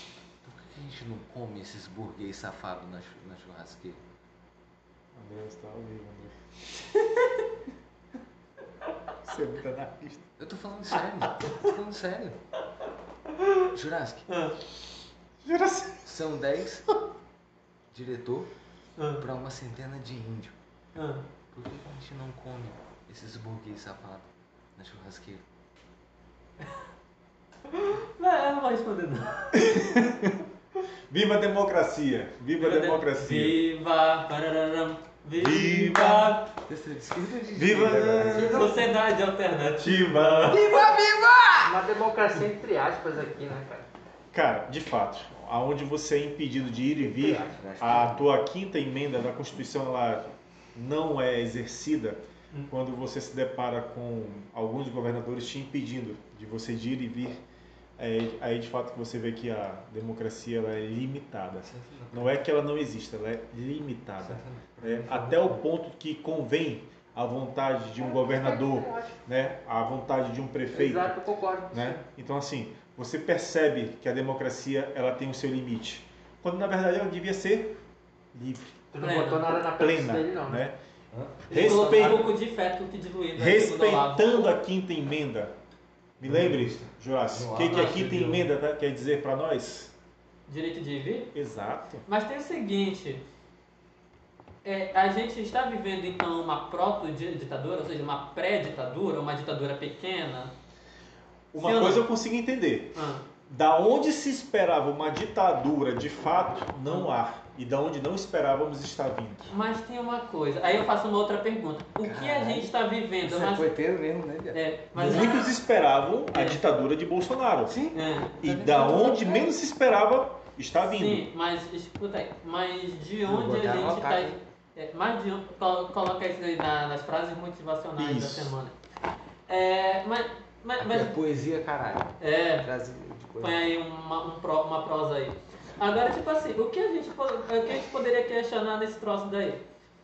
Por que a gente não come esses burguês safados na, chu- na churrasqueira? André, você tá ao vivo, André. Você é muito anarquista. Eu tô falando sério. tô falando sério. Jurassic, Jurassic. são 10 diretor Ah, pra uma centena de índio. Por que que a gente não come esses burguês safados na churrasqueira? Não, eu não vou responder não. Viva a democracia! Viva a democracia! Viva! parararam, Viva! Viva! Terceira é de esquerda ou de Viva! esquerda agora? Sociedade alternativa. Viva! Uma democracia entre aspas aqui, né, cara? Cara, de fato, aonde você é impedido de ir e vir, né, a tua quinta emenda da Constituição ela não é exercida Hum. quando você se depara com alguns governadores te impedindo de você de ir e vir. É, aí de fato que você vê que a democracia ela é limitada. Não é que ela não exista, ela é limitada. né? até o ponto que convém à vontade de um governador, né? à vontade de um prefeito. Exato, eu concordo. né? Então assim, você percebe que a democracia ela tem o seu limite, quando na verdade ela devia ser livre, Tu não Plena. botou nada na plena, cabeça dele, não. né? Hã? Ele colocou Respeito- um pouco de feto que diluído. né, segundo Olavo. respeitando a quinta emenda. Me lembre, Jurassic, o Hum. Não que, que a acho, quinta viu? emenda tá- quer dizer para nós? Direito de vir. Exato. Mas tem o seguinte. é, a gente está vivendo então uma proto-ditadura, ou seja, uma pré-ditadura, uma ditadura pequena. Uma Sim ou coisa não? eu consigo entender. Ah, Da onde se esperava uma ditadura de fato, não há. E da onde não esperávamos está vindo. mas tem uma coisa. Aí eu faço uma outra pergunta. O que a Caralho. gente está vivendo? Então, Mas, Cinquenteiro é mesmo, né, viado? é, mas- Muitos esperavam a É. ditadura de Bolsonaro. Sim. é, E da onde menos se esperava está vindo. sim, mas escuta aí. Mas de Vou onde a botar gente uma está. cara. É, mas de onde. colo- Coloca isso aí na- nas frases motivacionais Isso. da semana. É, mas- mas- Aqui é mas poesia, caralho. é, Brasília de Põe poesia. aí uma, um pro- uma prosa aí. Agora, tipo assim, o que, a gente, po- o que a gente poderia questionar nesse troço daí?